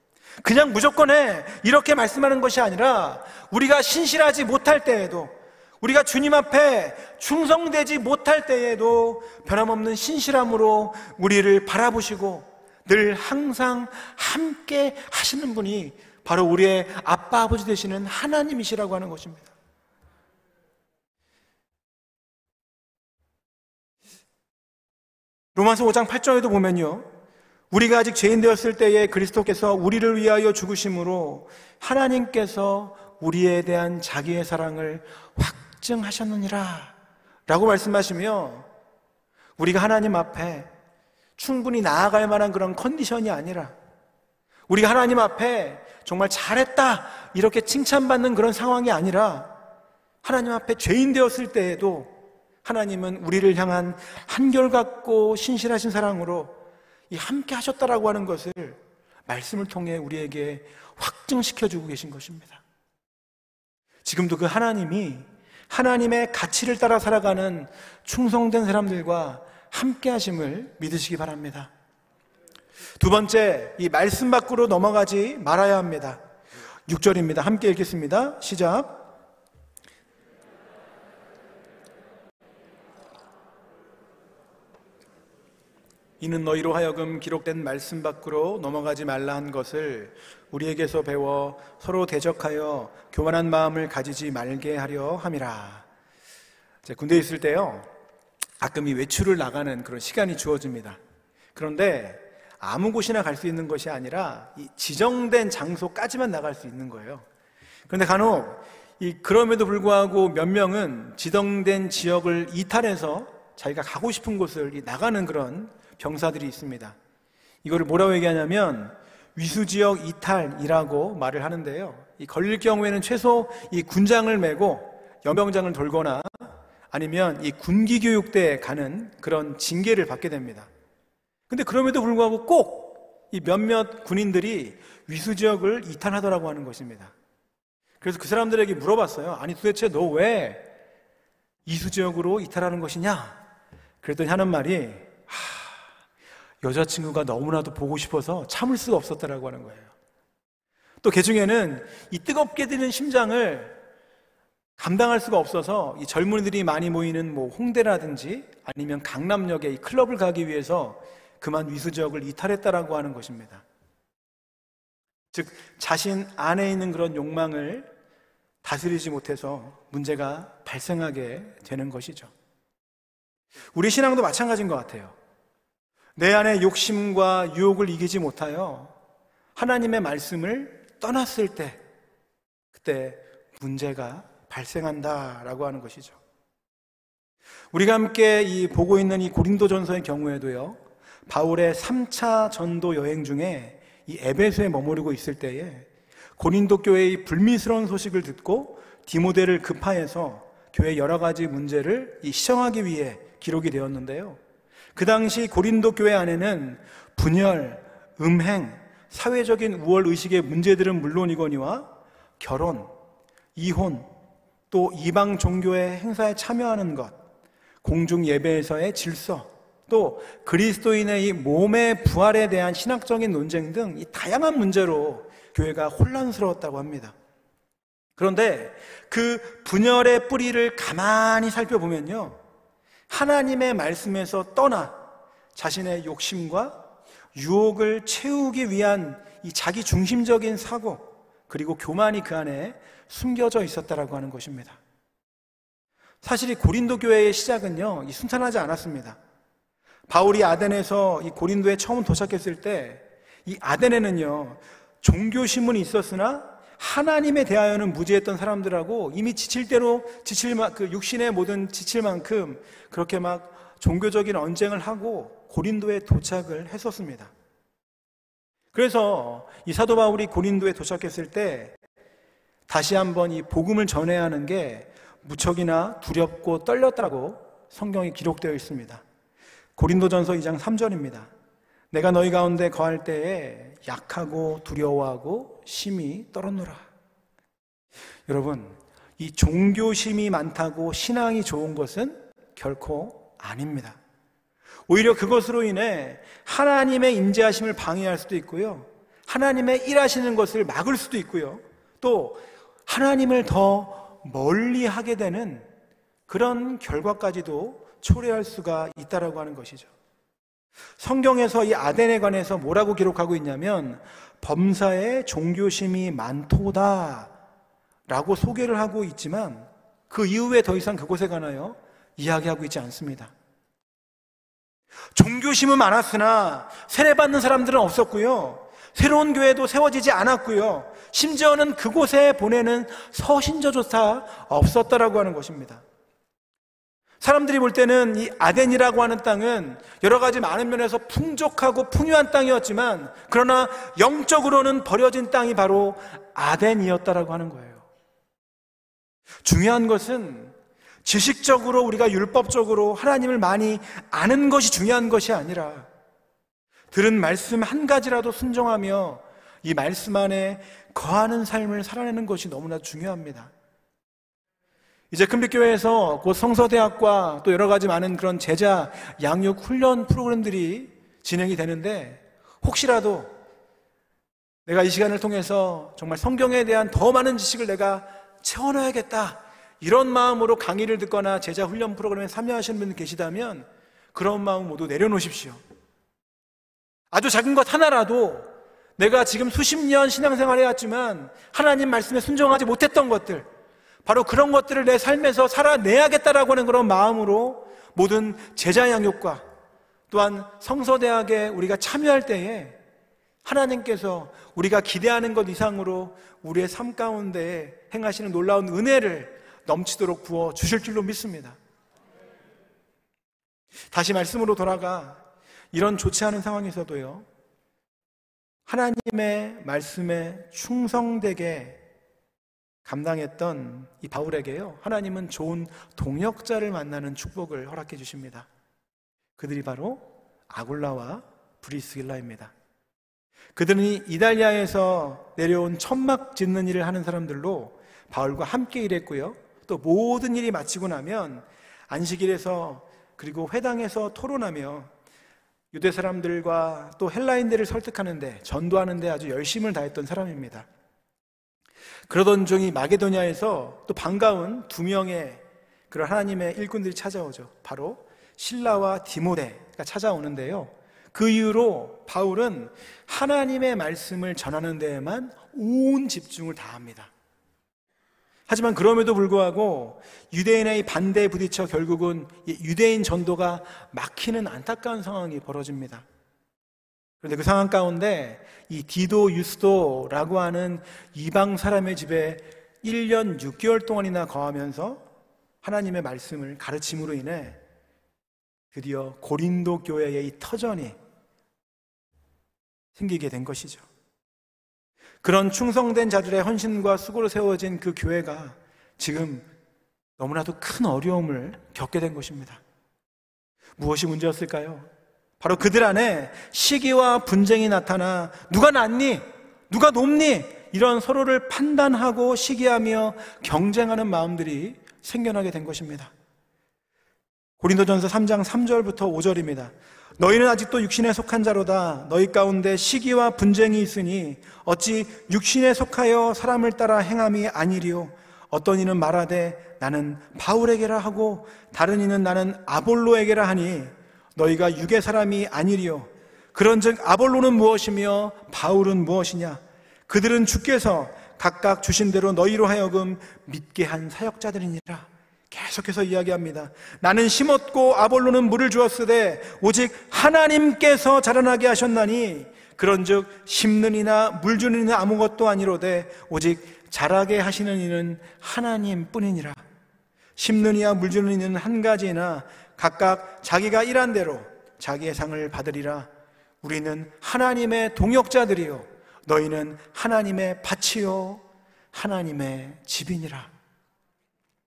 그냥 무조건 해. 이렇게 말씀하는 것이 아니라 우리가 신실하지 못할 때에도 우리가 주님 앞에 충성되지 못할 때에도 변함없는 신실함으로 우리를 바라보시고 늘 항상 함께 하시는 분이 바로 우리의 아빠 아버지 되시는 하나님이시라고 하는 것입니다. 로마서 5장 8절에도 보면요. 우리가 아직 죄인 되었을 때에 그리스도께서 우리를 위하여 죽으심으로 하나님께서 우리에 대한 자기의 사랑을 확증하셨느니라 라고 말씀하시며 우리가 하나님 앞에 충분히 나아갈 만한 그런 컨디션이 아니라 우리가 하나님 앞에 정말 잘했다 이렇게 칭찬받는 그런 상황이 아니라 하나님 앞에 죄인 되었을 때에도 하나님은 우리를 향한 한결같고 신실하신 사랑으로 이 함께 하셨다라고 하는 것을 말씀을 통해 우리에게 확증시켜 주고 계신 것입니다. 지금도 그 하나님이 하나님의 가치를 따라 살아가는 충성된 사람들과 함께 하심을 믿으시기 바랍니다. 두 번째, 이 말씀 밖으로 넘어가지 말아야 합니다. 6절입니다. 함께 읽겠습니다. 시작. 이는 너희로 하여금 기록된 말씀 밖으로 넘어가지 말라 한 것을 우리에게서 배워 서로 대적하여 교만한 마음을 가지지 말게 하려 함이라. 제 군대에 있을 때요. 가끔 이 외출을 나가는 그런 시간이 주어집니다. 그런데 아무 곳이나 갈 수 있는 것이 아니라 이 지정된 장소까지만 나갈 수 있는 거예요. 그런데 간혹 이 그럼에도 불구하고 몇 명은 지정된 지역을 이탈해서 자기가 가고 싶은 곳을 나가는 그런 병사들이 있습니다. 이거를 뭐라고 얘기하냐면 위수지역 이탈이라고 말을 하는데요. 이 걸릴 경우에는 최소 이 군장을 메고 연병장을 돌거나 아니면 이 군기교육대에 가는 그런 징계를 받게 됩니다. 근데 그럼에도 불구하고 꼭 이 몇몇 군인들이 위수 지역을 이탈하더라고 하는 것입니다. 그래서 그 사람들에게 물어봤어요. 아니 도대체 너 왜 이수 지역으로 이탈하는 것이냐? 그랬더니 하는 말이 여자친구가 너무나도 보고 싶어서 참을 수가 없었다라고 하는 거예요. 또그 중에는 이 뜨겁게 드는 심장을 감당할 수가 없어서 이 젊은이들이 많이 모이는 뭐 홍대라든지 아니면 강남역에 이 클럽을 가기 위해서 그만 위수 지역을 이탈했다라고 하는 것입니다. 즉 자신 안에 있는 그런 욕망을 다스리지 못해서 문제가 발생하게 되는 것이죠. 우리 신앙도 마찬가지인 것 같아요. 내 안의 욕심과 유혹을 이기지 못하여 하나님의 말씀을 떠났을 때, 그때 문제가 발생한다라고 하는 것이죠. 우리가 함께 이 보고 있는 이 고린도전서의 경우에도요, 바울의 3차 전도 여행 중에 이 에베소에 머무르고 있을 때에 고린도 교회의 불미스러운 소식을 듣고 디모데를 급파해서 교회 여러 가지 문제를 시정하기 위해 기록이 되었는데요. 그 당시 고린도 교회 안에는 분열, 음행, 사회적인 우월 의식의 문제들은 물론이거니와 결혼, 이혼, 또 이방 종교의 행사에 참여하는 것, 공중 예배에서의 질서, 또 그리스도인의 이 몸의 부활에 대한 신학적인 논쟁 등 이 다양한 문제로 교회가 혼란스러웠다고 합니다. 그런데 그 분열의 뿌리를 가만히 살펴보면요. 하나님의 말씀에서 떠나 자신의 욕심과 유혹을 채우기 위한 이 자기 중심적인 사고 그리고 교만이 그 안에 숨겨져 있었다라고 하는 것입니다. 사실 이 고린도 교회의 시작은요, 이 순탄하지 않았습니다. 바울이 아덴에서 이 고린도에 처음 도착했을 때, 이 아덴에는요, 종교 신문이 있었으나 하나님에 대하여는 무지했던 사람들하고 이미 지칠 대로 지칠 그 육신의 모든 지칠 만큼 그렇게 막 종교적인 언쟁을 하고 고린도에 도착을 했었습니다. 그래서 이 사도 바울이 고린도에 도착했을 때 다시 한번 이 복음을 전해야 하는 게 무척이나 두렵고 떨렸다고 성경에 기록되어 있습니다. 고린도전서 2장 3절입니다. 내가 너희 가운데 거할 때에 약하고 두려워하고 심히 떨었노라. 여러분, 이 종교심이 많다고 신앙이 좋은 것은 결코 아닙니다. 오히려 그것으로 인해 하나님의 임재하심을 방해할 수도 있고요. 하나님의 일하시는 것을 막을 수도 있고요. 또 하나님을 더 멀리 하게 되는 그런 결과까지도 초래할 수가 있다라고 하는 것이죠. 성경에서 이 아덴에 관해서 뭐라고 기록하고 있냐면 범사에 종교심이 많도다 라고 소개를 하고 있지만 그 이후에 더 이상 그곳에 관하여 이야기하고 있지 않습니다. 종교심은 많았으나 세례받는 사람들은 없었고요. 새로운 교회도 세워지지 않았고요. 심지어는 그곳에 보내는 서신저조차 없었다라고 하는 것입니다. 사람들이 볼 때는 이 아덴이라고 하는 땅은 여러 가지 많은 면에서 풍족하고 풍요한 땅이었지만 그러나 영적으로는 버려진 땅이 바로 아덴이었다라고 하는 거예요. 중요한 것은 지식적으로 우리가 율법적으로 하나님을 많이 아는 것이 중요한 것이 아니라 들은 말씀 한 가지라도 순종하며 이 말씀 안에 거하는 삶을 살아내는 것이 너무나 중요합니다. 이제 큰빛교회에서 곧 성서대학과 또 여러 가지 많은 그런 제자 양육 훈련 프로그램들이 진행이 되는데 혹시라도 내가 이 시간을 통해서 정말 성경에 대한 더 많은 지식을 내가 채워놔야겠다. 이런 마음으로 강의를 듣거나 제자 훈련 프로그램에 참여하시는 분 계시다면 그런 마음 모두 내려놓으십시오. 아주 작은 것 하나라도 내가 지금 수십 년 신앙생활 해왔지만 하나님 말씀에 순종하지 못했던 것들, 바로 그런 것들을 내 삶에서 살아내야겠다라고 하는 그런 마음으로 모든 제자 양육과 또한 성서대학에 우리가 참여할 때에 하나님께서 우리가 기대하는 것 이상으로 우리의 삶 가운데 행하시는 놀라운 은혜를 넘치도록 부어 주실 줄로 믿습니다. 다시 말씀으로 돌아가 이런 좋지 않은 상황에서도요, 하나님의 말씀에 충성되게 감당했던 이 바울에게요, 하나님은 좋은 동역자를 만나는 축복을 허락해 주십니다. 그들이 바로 아굴라와 브리스길라입니다. 그들은 이달리아에서 내려온 천막 짓는 일을 하는 사람들로 바울과 함께 일했고요. 또 모든 일이 마치고 나면 안식일에서 그리고 회당에서 토론하며 유대 사람들과 또 헬라인들을 설득하는데 전도하는데 아주 열심을 다했던 사람입니다. 그러던 중이 마게도냐에서 또 반가운 두 명의 그런 하나님의 일꾼들이 찾아오죠. 바로 신라와 디모데가 찾아오는데요. 그 이후로 바울은 하나님의 말씀을 전하는 데에만 온 집중을 다합니다. 하지만 그럼에도 불구하고 유대인의 반대에 부딪혀 결국은 유대인 전도가 막히는 안타까운 상황이 벌어집니다. 그런데 그 상황 가운데 이 디도 유스도라고 하는 이방 사람의 집에 1년 6개월 동안이나 거하면서 하나님의 말씀을 가르침으로 인해 드디어 고린도 교회의 이 터전이 생기게 된 것이죠. 그런 충성된 자들의 헌신과 수고로 세워진 그 교회가 지금 너무나도 큰 어려움을 겪게 된 것입니다. 무엇이 문제였을까요? 바로 그들 안에 시기와 분쟁이 나타나 누가 낫니? 누가 높니? 이런 서로를 판단하고 시기하며 경쟁하는 마음들이 생겨나게 된 것입니다. 고린도전서 3장 3절부터 5절입니다. 너희는 아직도 육신에 속한 자로다. 너희 가운데 시기와 분쟁이 있으니 어찌 육신에 속하여 사람을 따라 행함이 아니리요. 어떤 이는 말하되 나는 바울에게라 하고 다른 이는 나는 아볼로에게라 하니 너희가 육의 사람이 아니리요. 그런즉 아볼로는 무엇이며 바울은 무엇이냐? 그들은 주께서 각각 주신 대로 너희로 하여금 믿게 한 사역자들이니라. 계속해서 이야기합니다. 나는 심었고 아볼로는 물을 주었으되 오직 하나님께서 자라나게 하셨나니 그런즉 심는 이나 물 주는 이는 아무것도 아니로되 오직 자라게 하시는 이는 하나님뿐이니라. 심는 이와 물 주는 이는 한 가지나 각각 자기가 일한 대로 자기의 상을 받으리라. 우리는 하나님의 동역자들이요 너희는 하나님의 밭이요 하나님의 집이니라.